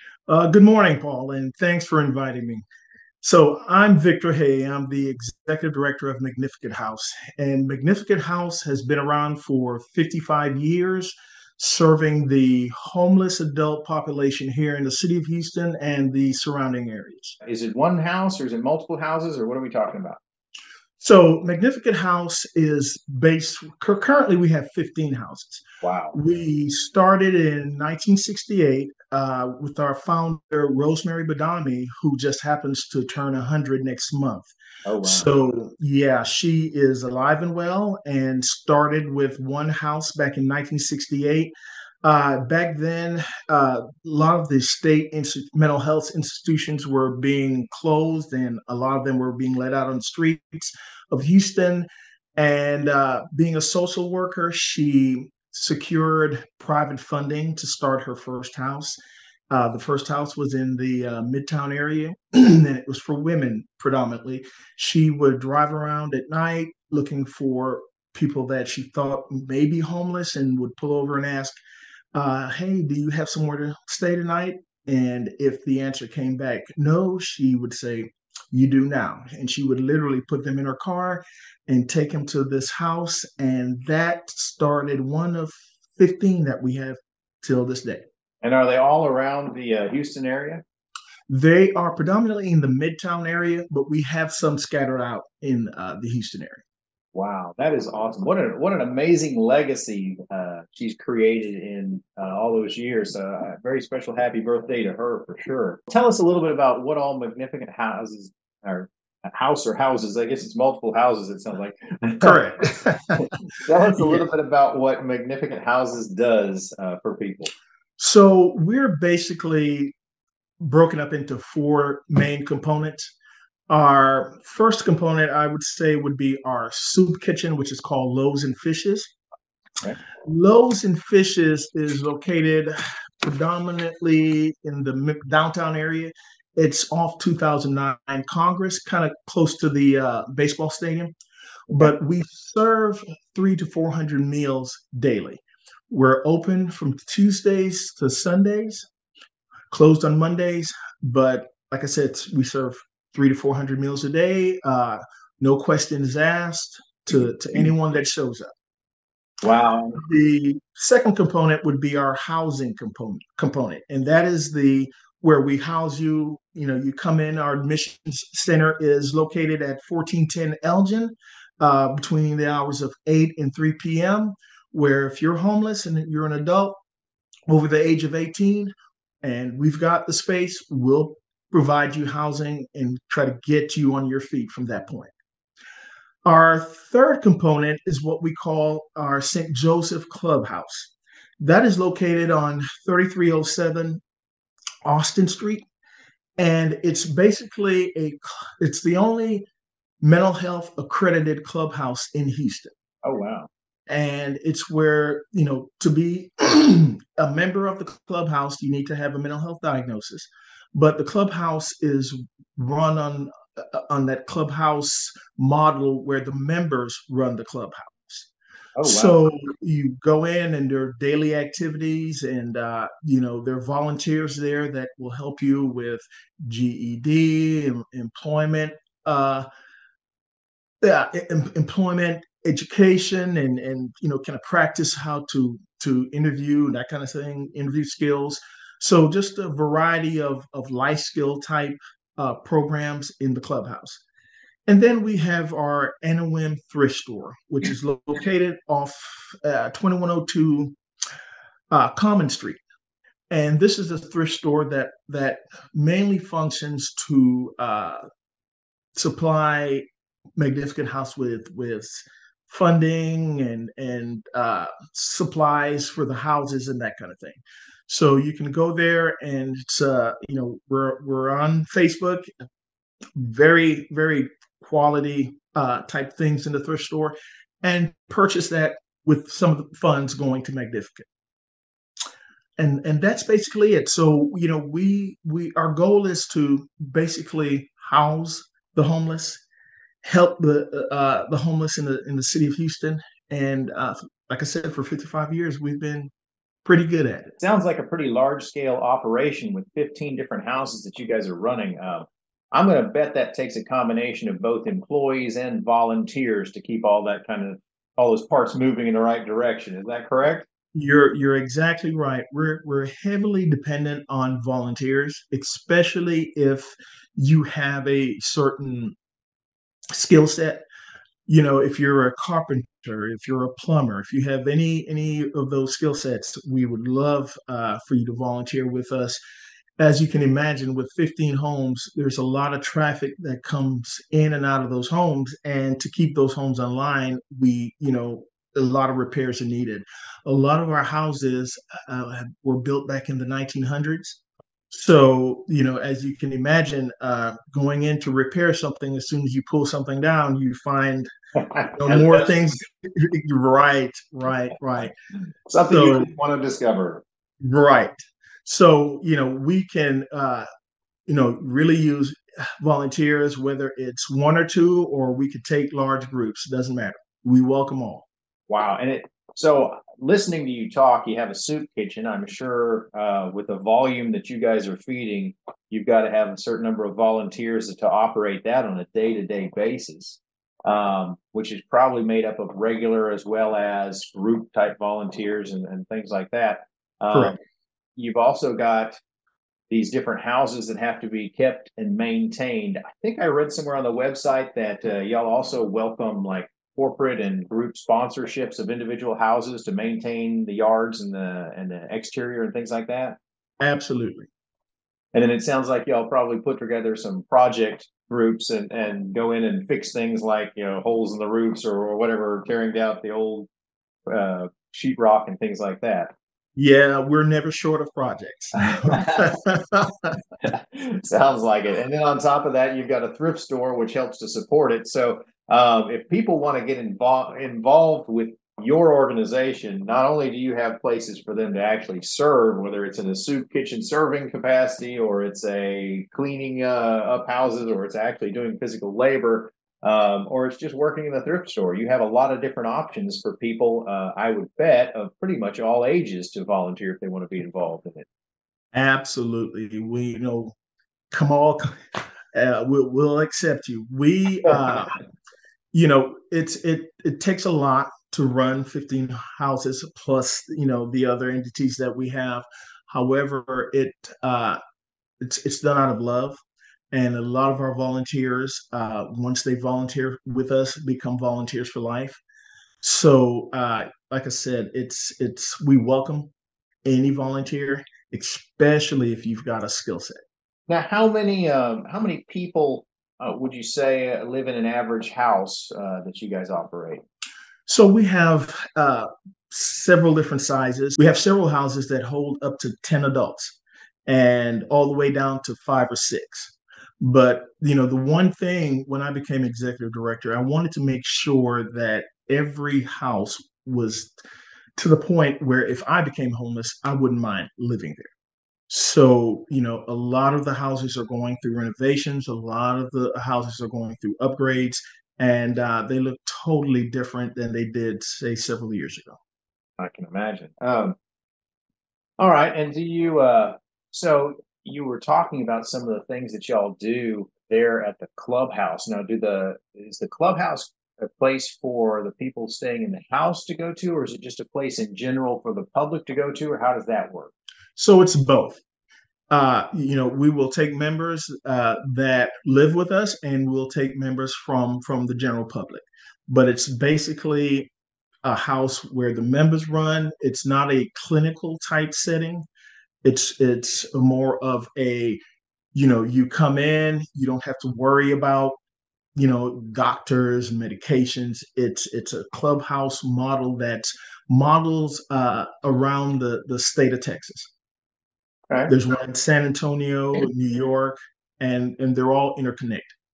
Uh, good morning, Paul, and thanks for inviting me. So, I'm Victor Hay. I'm the executive director of Magnificat House. And Magnificat House has been around for 55 years, serving the homeless adult population here in the city of Houston and the surrounding areas. Is it one house or is it multiple houses, or what are we talking about? So Magnificat House is based currently we have 15 houses. Wow. We started in 1968 uh, with our founder Rosemary Badami, who just happens to turn 100 next month. Oh, wow. So yeah, she is alive and well and started with one house back in 1968. Uh, back then, uh, a lot of the state mental health institutions were being closed, and a lot of them were being let out on the streets of Houston. And uh, being a social worker, she secured private funding to start her first house. Uh, the first house was in the uh, Midtown area, and it was for women predominantly. She would drive around at night looking for people that she thought may be homeless and would pull over and ask, uh, Hey, do you have somewhere to stay tonight? And if the answer came back no, she would say, You do now. And she would literally put them in her car and take them to this house. And that started one of 15 that we have till this day. And are they all around the uh, Houston area? They are predominantly in the Midtown area, but we have some scattered out in uh, the Houston area. Wow, that is awesome! What an what an amazing legacy uh, she's created in uh, all those years. Uh, very special happy birthday to her for sure. Tell us a little bit about what all Magnificat Houses are house or houses. I guess it's multiple houses. It sounds like correct. Tell us a little bit about what Magnificat Houses does uh, for people. So we're basically broken up into four main components. Our first component, I would say, would be our soup kitchen, which is called Loaves and Fishes. Okay. Loaves and Fishes is located predominantly in the downtown area. It's off 2009 Congress, kind of close to the uh, baseball stadium. But we serve three to 400 meals daily. We're open from Tuesdays to Sundays, closed on Mondays. But like I said, we serve three to 400 meals a day. Uh, no questions asked to, to anyone that shows up. Wow. The second component would be our housing component component, and that is the where we house you. You know, you come in. Our admissions center is located at 1410 Elgin, uh, between the hours of 8 and 3 p.m where if you're homeless and you're an adult over the age of 18 and we've got the space, we'll provide you housing and try to get you on your feet from that point. Our third component is what we call our St. Joseph Clubhouse. That is located on 3307 Austin Street. And it's basically a it's the only mental health accredited clubhouse in Houston. Oh wow and it's where you know to be a member of the clubhouse you need to have a mental health diagnosis but the clubhouse is run on uh, on that clubhouse model where the members run the clubhouse oh, wow. so you go in and there are daily activities and uh, you know there are volunteers there that will help you with ged employment uh, yeah, employment education and and you know kind of practice how to to interview and that kind of thing interview skills so just a variety of of life skill type uh, programs in the clubhouse And then we have our Anawim thrift store, which is located off uh, 2102 uh, Common Street. And this is a thrift store that that mainly functions to uh, supply Magnificat House with with funding and and uh, supplies for the houses and that kind of thing. So you can go there and it's uh, you know we're we're on Facebook, very very quality uh, type things in the thrift store, and purchase that with some of the funds going to Magnificat. And and that's basically it. So you know we we our goal is to basically house the homeless help the uh, the homeless in the in the city of Houston. And uh, like I said, for 55 years, we've been pretty good at it. Sounds like a pretty large scale operation with 15 different houses that you guys are running. Uh, I'm going to bet that takes a combination of both employees and volunteers to keep all that kind of all those parts moving in the right direction. Is that correct? You're you're exactly right. We're we're heavily dependent on volunteers, especially if you have a certain skill set you know if you're a carpenter if you're a plumber if you have any any of those skill sets we would love uh, for you to volunteer with us. As you can imagine with 15 homes there's a lot of traffic that comes in and out of those homes and to keep those homes online we you know a lot of repairs are needed. A lot of our houses uh, were built back in the 1900s so, you know, as you can imagine, uh, going in to repair something, as soon as you pull something down, you find know, more things. right, right, right. Something so, you want to discover. Right. So, you know, we can, uh, you know, really use volunteers, whether it's one or two, or we could take large groups. Doesn't matter. We welcome all. Wow. And it, so listening to you talk, you have a soup kitchen. I'm sure uh, with the volume that you guys are feeding, you've got to have a certain number of volunteers to operate that on a day to day basis, um, which is probably made up of regular as well as group type volunteers and, and things like that. Um, you've also got these different houses that have to be kept and maintained. I think I read somewhere on the website that uh, y'all also welcome like corporate and group sponsorships of individual houses to maintain the yards and the and the exterior and things like that? Absolutely. And then it sounds like y'all probably put together some project groups and and go in and fix things like you know holes in the roofs or, or whatever, tearing down the old uh, sheetrock and things like that. Yeah, we're never short of projects. Sounds like it. And then on top of that, you've got a thrift store which helps to support it. So um, if people want to get involved involved with your organization, not only do you have places for them to actually serve, whether it's in a soup kitchen serving capacity or it's a cleaning uh, up houses or it's actually doing physical labor um, or it's just working in the thrift store. You have a lot of different options for people, uh, I would bet, of pretty much all ages to volunteer if they want to be involved in it. Absolutely. We you know come all uh, we'll, we'll accept you. We uh, you know, it's it it takes a lot to run 15 houses plus you know the other entities that we have. However, it uh, it's it's done out of love, and a lot of our volunteers, uh, once they volunteer with us, become volunteers for life. So, uh, like I said, it's it's we welcome any volunteer, especially if you've got a skill set. Now, how many um, how many people uh, would you say live in an average house uh, that you guys operate? So we have uh, several different sizes. We have several houses that hold up to 10 adults and all the way down to five or six. But, you know, the one thing when I became executive director, I wanted to make sure that every house was to the point where if I became homeless, I wouldn't mind living there. So, you know, a lot of the houses are going through renovations, a lot of the houses are going through upgrades, and uh, they look totally different than they did, say, several years ago. I can imagine. Um, all right. And do you, uh, so you were talking about some of the things that y'all do there at the clubhouse. Now, do the, is the clubhouse a place for the people staying in the house to go to, or is it just a place in general for the public to go to, or how does that work? So it's both. Uh, you know, we will take members uh, that live with us, and we'll take members from from the general public. But it's basically a house where the members run. It's not a clinical type setting. It's it's more of a, you know, you come in, you don't have to worry about, you know, doctors and medications. It's it's a clubhouse model that models uh, around the the state of Texas. Okay. There's one in San Antonio, New York, and and they're all interconnected.